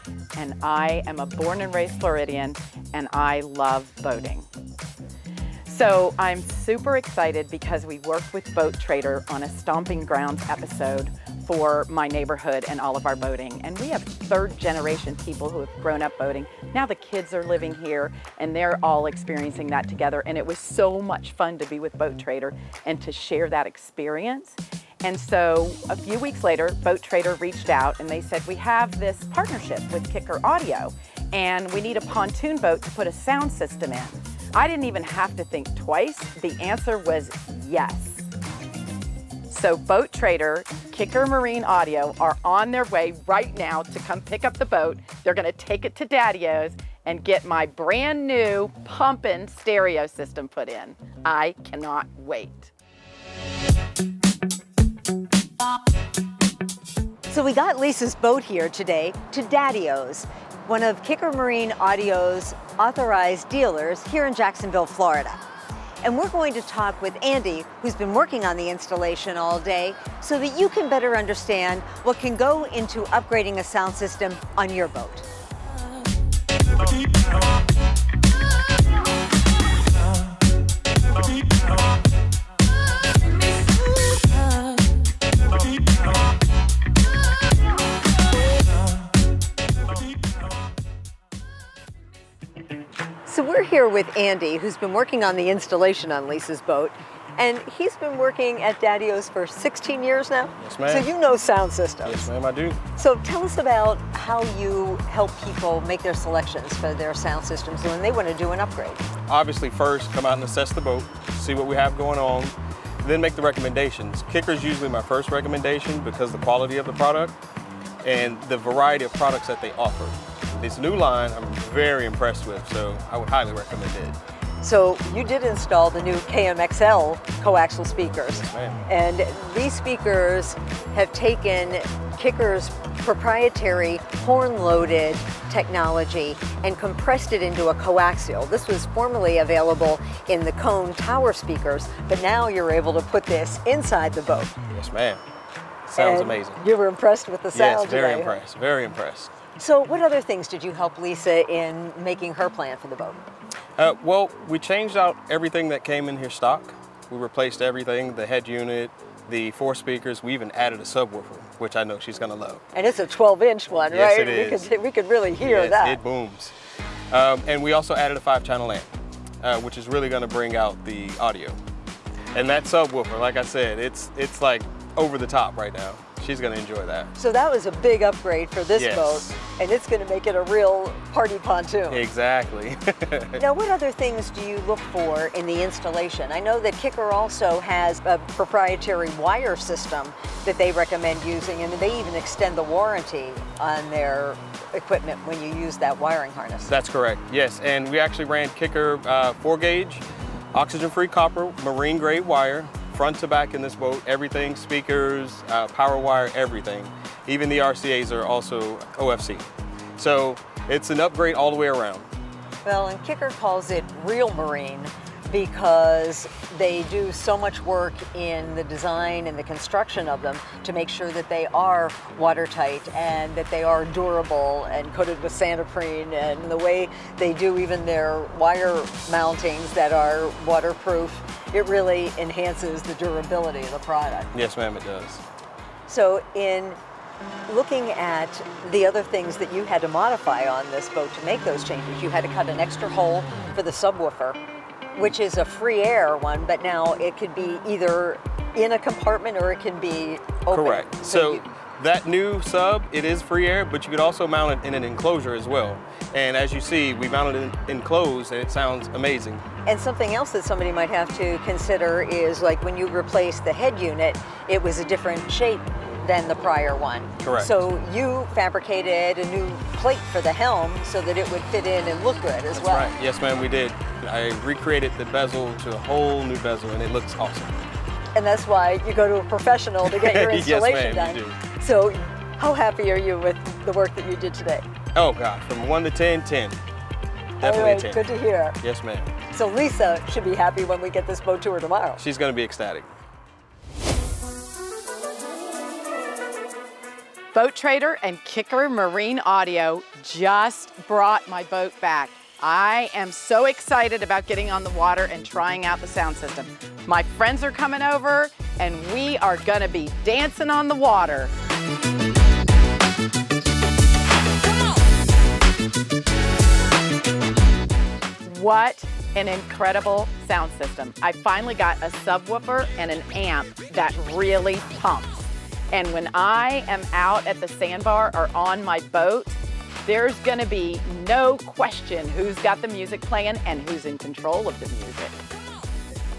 And I am a born and raised Floridian, and I love boating. So I'm super excited because we worked with Boat Trader on a Stomping Grounds episode for my neighborhood and all of our boating. And we have third generation people who have grown up boating. Now the kids are living here and they're all experiencing that together. And it was so much fun to be with Boat Trader and to share that experience. And so a few weeks later, Boat Trader reached out and they said, we have this partnership with Kicker Audio and we need a pontoon boat to put a sound system in. I didn't even have to think twice. The answer was yes. So Boat Trader, Kicker Marine Audio are on their way right now to come pick up the boat. They're gonna take it to Daddy-O's and get my brand new pumping stereo system put in. I cannot wait. So we got Lisa's boat here today to Daddy-O's one of Kicker Marine Audio's authorized dealers here in Jacksonville, Florida. And we're going to talk with Andy, who's been working on the installation all day, so that you can better understand what can go into upgrading a sound system on your boat. So we're here with Andy, who's been working on the installation on Lisa's boat. And he's been working at Daddy-O's for 16 years now? Yes, ma'am. So you know sound systems. Yes, ma'am, I do. So tell us about how you help people make their selections for their sound systems when they want to do an upgrade. Obviously, first come out and assess the boat, see what we have going on, then make the recommendations. Kicker's usually my first recommendation because the quality of the product and the variety of products that they offer. This new line I'm very impressed with, so I would highly recommend it. So you did install the new KMXL coaxial speakers. Yes. And these speakers have taken Kicker's proprietary horn-loaded technology and compressed it into a coaxial. This was formerly available in the cone tower speakers, but now you're able to put this inside the boat. Yes, ma'am. Sounds And amazing. You were impressed with the sound Yes, very today. impressed, very impressed. So what other things did you help Lisa in making her plan for the boat? Uh, well, we changed out everything that came in here stock. We replaced everything, the head unit, the four speakers. We even added a subwoofer, which I know she's gonna love. And it's a 12-inch one, Yes, right? it We is. could we could really hear Yes, that. It booms. Um, and we also added a five channel amp, uh, which is really gonna bring out the audio. And that subwoofer, like I said, it's, it's like over the top right now. She's gonna enjoy that. So that was a big upgrade for this Yes. boat, and it's going to make it a real party pontoon. Exactly. Now, what other things do you look for in the installation? I know that Kicker also has a proprietary wire system that they recommend using, and they even extend the warranty on their equipment when you use that wiring harness. That's correct, yes. And we actually ran Kicker uh, four gauge, oxygen free copper, marine grade wire, front to back in this boat, everything, speakers, uh, power wire, everything. Even the RCAs are also OFC. So it's an upgrade all the way around. Well, and Kicker calls it real marine because they do so much work in the design and the construction of them to make sure that they are watertight and that they are durable and coated with santoprene and the way they do even their wire mountings that are waterproof, it really enhances the durability of the product. Yes, ma'am, it does. So in looking at the other things that you had to modify on this boat to make those changes, you had to cut an extra hole for the subwoofer, which is a free air one, but now it could be either in a compartment or it can be open. Correct. So you- that new sub, it is free air, but you could also mount it in an enclosure as well. And as you see, we mounted it enclosed and it sounds amazing. and something else that somebody might have to consider is like when you replace the head unit, it was a different shape than the prior one. Correct. So you fabricated a new plate for the helm so that it would fit in and look good as That's well. right. Yes, ma'am, we did. I recreated the bezel to a whole new bezel and it looks awesome. And that's why you go to a professional to get your Yes, installation ma'am, you done. So how happy are you with the work that you did today? Oh God, from one to 10, 10. Definitely All right, a 10. good to hear. Yes, ma'am. So Lisa should be happy when we get this boat tour tomorrow. She's going to be ecstatic. Boat Trader and Kicker Marine Audio just brought my boat back. I am so excited about getting on the water and trying out the sound system. My friends are coming over and we are gonna be dancing on the water. What an incredible sound system. I finally got a subwoofer and an amp that really pumps. And when I am out at the sandbar or on my boat, there's gonna be no question who's got the music playing and who's in control of the music.